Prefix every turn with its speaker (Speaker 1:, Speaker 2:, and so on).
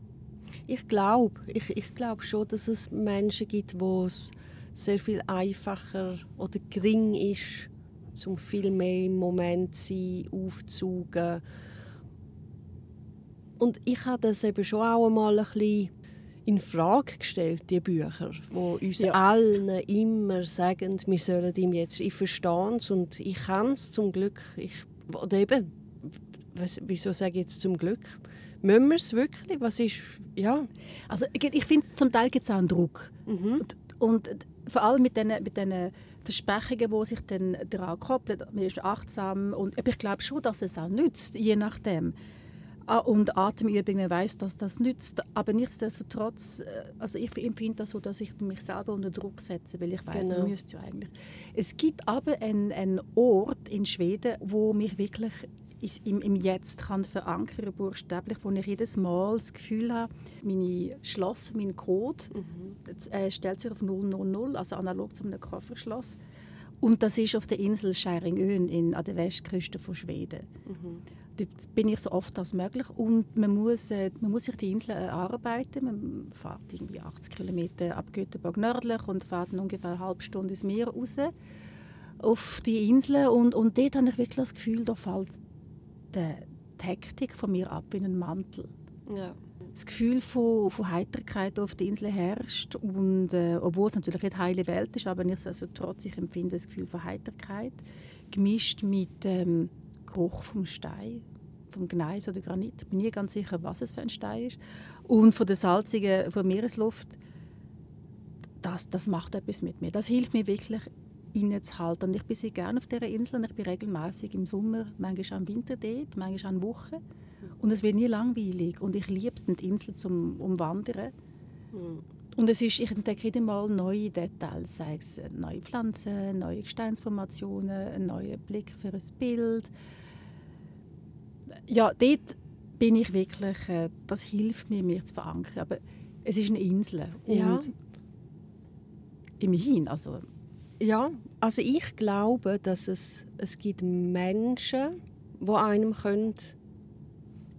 Speaker 1: Ich glaube ich, ich glaub schon, dass es Menschen gibt, die es sehr viel einfacher oder gering ist, um viel mehr im Moment zu sein, aufzugen. Und ich habe das eben schon auch einmal ein bisschen in Frage gestellt, die Bücher, wo uns ja. allen immer sagen, wir sollen ihm jetzt, ich verstehe es und ich kann es zum Glück. Ich, oder eben, was, wieso sage ich jetzt zum Glück? Müssen wir es wirklich? Was ist, ja.
Speaker 2: Also ich finde, zum Teil gibt es auch einen Druck. Mhm. Und, und vor allem mit diesen mit den Versprechungen, die sich dann daran koppeln, man ist achtsam und ich glaube schon, dass es auch nützt, je nachdem. Ah, und Atemübungen, man weiß, dass das nützt, aber nichtsdestotrotz, äh, also ich empfinde das so, dass ich mich selber unter Druck setze, weil ich weiß, genau. man müsste ja eigentlich. Es gibt aber einen, einen Ort in Schweden, wo mich wirklich im, im Jetzt kann verankern buchstäblich, wo ich jedes Mal das Gefühl habe, meine Schloss, mein Code, mhm. das, äh, stellt sich auf 000, also analog zu einem Kofferschloss. Und das ist auf der Insel Scheiringön an der Westküste von Schweden. Mhm. Dort bin ich so oft als möglich und man muss, äh, man muss sich die Insel erarbeiten. Man fährt irgendwie 80 Kilometer ab Göteborg nördlich und fährt ungefähr eine halbe Stunde ins Meer raus auf die Insel und, und dort habe ich wirklich das Gefühl, da fällt die Hektik von mir ab wie ein Mantel. Ja. Das Gefühl von, von Heiterkeit auf der Insel herrscht und äh, obwohl es natürlich nicht heile Welt ist, aber nichtsdestotrotz ich empfinde das Gefühl von Heiterkeit gemischt mit dem ähm, Geruch vom Stein, vom Gneis oder Granit. Ich bin nie ganz sicher, was es für ein Stein ist. Und von der salzigen von Meeresluft. Das, das macht etwas mit mir. Das hilft mir wirklich innezuhalten. Und ich bin sehr gerne auf dieser Insel und ich bin regelmäßig im Sommer, manchmal auch im Winter dort, manchmal auch eine Woche. Und es wird nie langweilig. Und ich liebe es, die Insel zum Umwandern. Mhm. Und es ist, ich entdecke jedes Mal neue Details, sei es neue Pflanzen, neue Gesteinsformationen, einen neuen Blick für ein Bild. Ja, dort bin ich wirklich, äh, das hilft mir, mich zu verankern. Aber es ist eine Insel.
Speaker 1: Ja.
Speaker 2: Und immerhin, also...
Speaker 1: Ja, also ich glaube, dass es, es gibt Menschen, die einem können